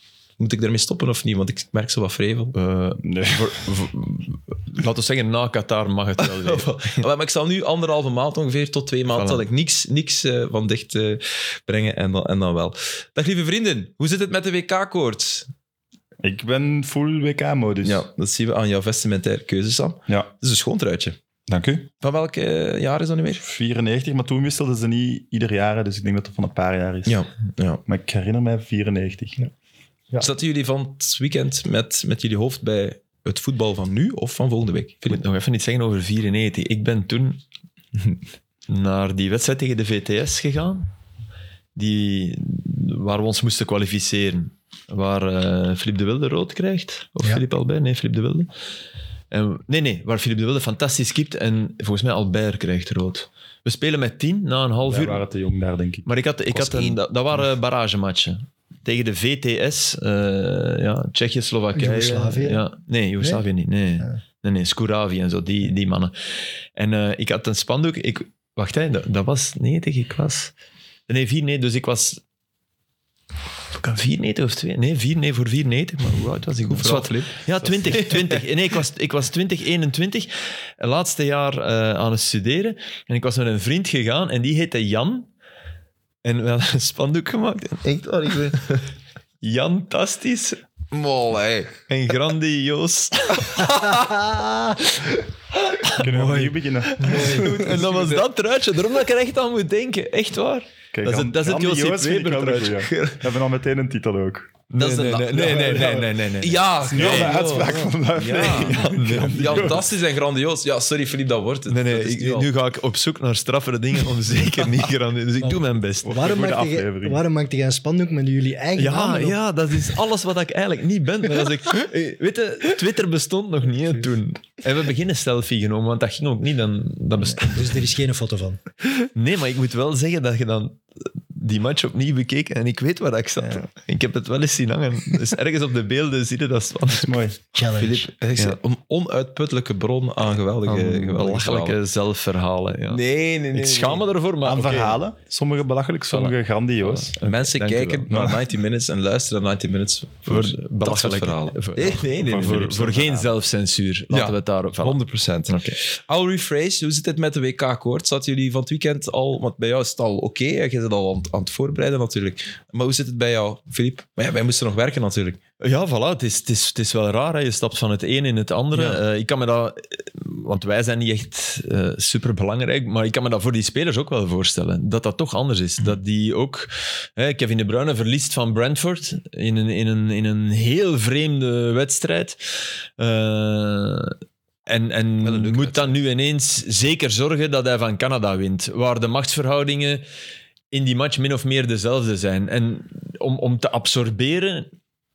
Moet ik daarmee stoppen of niet? Want ik merk zo wat vrevel. Eh, Nee. voor- voor- laten we zeggen, na Qatar mag het wel weer. maar ik zal nu anderhalve maand ongeveer tot twee maanden Voilà. zal ik niks, niks eh, van dicht eh, brengen en dan, en dan wel. Dag lieve vrienden, hoe zit het met de WK-koorts? Ik ben full WK-modus. Ja, dat zien we aan jouw vestimentaire keuze, Sam. Ja, Het is een schoon truitje. dank u. Van welk eh, jaar is dat nu meer? 94, maar toen wisselden ze niet ieder jaar, dus ik denk dat het van een paar jaar is. Ja, ja. Maar ik herinner mij 94. Ja. Zaten jullie van het weekend met, met jullie hoofd bij het voetbal van nu of van volgende week? Ik moet nog even iets zeggen over 94. Ik ben toen naar die wedstrijd tegen de VTS gegaan, die, waar we ons moesten kwalificeren. Waar eh Filip de Wilde rood krijgt. Of Ja. Filip Albert. Nee, Filip de Wilde. En, nee, nee, waar Filip de Wilde fantastisch kipt en volgens mij Albert krijgt rood. We spelen met tien na een half Wij uur. waren te jong daar, denk ik. Maar ik had, ik Was had een, één. dat, dat waren baragematchen. Tegen de VTS, eh, ja, Tsjechië, Slowakije. Joegoslavië? Ja, nee, Joegoslavië niet. Nee. Ja. nee, nee, Skouravi en zo, die, die mannen. En eh, ik had een spandoek. Ik, wacht, hè, dat, dat was 90, ik was... Nee, 4, nee, dus ik was... Kan 94 of 2? Nee, 4, nee, voor 94. Maar hoe oud was ik? verhaal, Zwat. Ja, 20, 20. Nee, ik was, ik was 20, 21. Laatste jaar eh, aan het studeren. En ik was met een vriend gegaan en die heette Jan. En we hadden een spandoek gemaakt. Echt waar, ik ben... Jan Tastisch Mol, hé. en grandioos. Kunnen we opnieuw beginnen? en dan was dat truitje. Daarom dat ik er echt aan moet denken. Echt waar. Kijk, Dat is het- dat is het grandioos Josip vind ik wel Weber een goeie. We hebben al meteen een titel ook. Dat is de nee, na- nee, nee, nee, nee, nee, nee, nee. Ja, Ja, nee. de uitspraak van de aflevering. Ja, nee. Ja, fantastisch en grandioos. Ja, sorry Filip, dat wordt het. Nee, nee, Dat is ik- nu al. nu ga ik op zoek naar straffere dingen om zeker niet grandioos... Dus ik doe mijn best. Goede Waarom maakte, jij, aflevering. waarom maakte jij een spandoek met jullie eigen Ja, namen op? ja, dat is alles wat ik eigenlijk niet ben. Maar als ik, eh, weet je, Twitter bestond nog niet hè, toen. En we beginnen selfie genomen, want dat ging ook niet. Dan, dat bestond. Dus er is geen foto van. Nee, maar ik moet wel zeggen dat je dan die match opnieuw bekeek en ik weet waar ik zat. Ik heb het wel eens zien hangen. Dus ergens op de beelden zie je dat van. Dat is mooi. Challenge. Filip, echt Ja. een onuitputtelijke bron aan geweldige, geweldige verhalen. Belachelijke zelfverhalen. Ja. Nee, nee, nee. ik schaam me ervoor, maar Aan oké. verhalen. Sommige belachelijk, sommige grandioos. Mensen dank u kijken wel. naar 90 Minutes en luisteren naar 90 Minutes voor, Voor dat soort belachelijke verhalen. voor- Nee, nee, nee. Maar nee, nee. voor, voor geen zelfcensuur. Laten Ja. we het daarop vallen. 100 procent. Aurie Fraze, hoe zit het met de WK-koorts? Zaten jullie van het weekend al, want bij jou is het al oké, hè, jij bent al aan, het- aan het voorbereiden natuurlijk. Maar hoe zit het bij jou, Filip? Maar ja, wij moesten nog werken natuurlijk. Ja, voilà. Het is, het is, het is wel raar. Hè. Je stapt van het een in het andere. Ja. Eh, ik kan me dat... Want wij zijn niet echt super superbelangrijk, maar ik kan me dat voor die spelers ook wel voorstellen. Dat dat toch anders is. Dat die ook... Hè, Kevin De Bruyne verliest van Brentford in een, in een, in een heel vreemde wedstrijd. Eh, en en Wel een leuke moet dan nu ineens zeker zorgen dat hij van Canada wint. Waar de machtsverhoudingen in die match min of meer dezelfde zijn. En om, om te absorberen,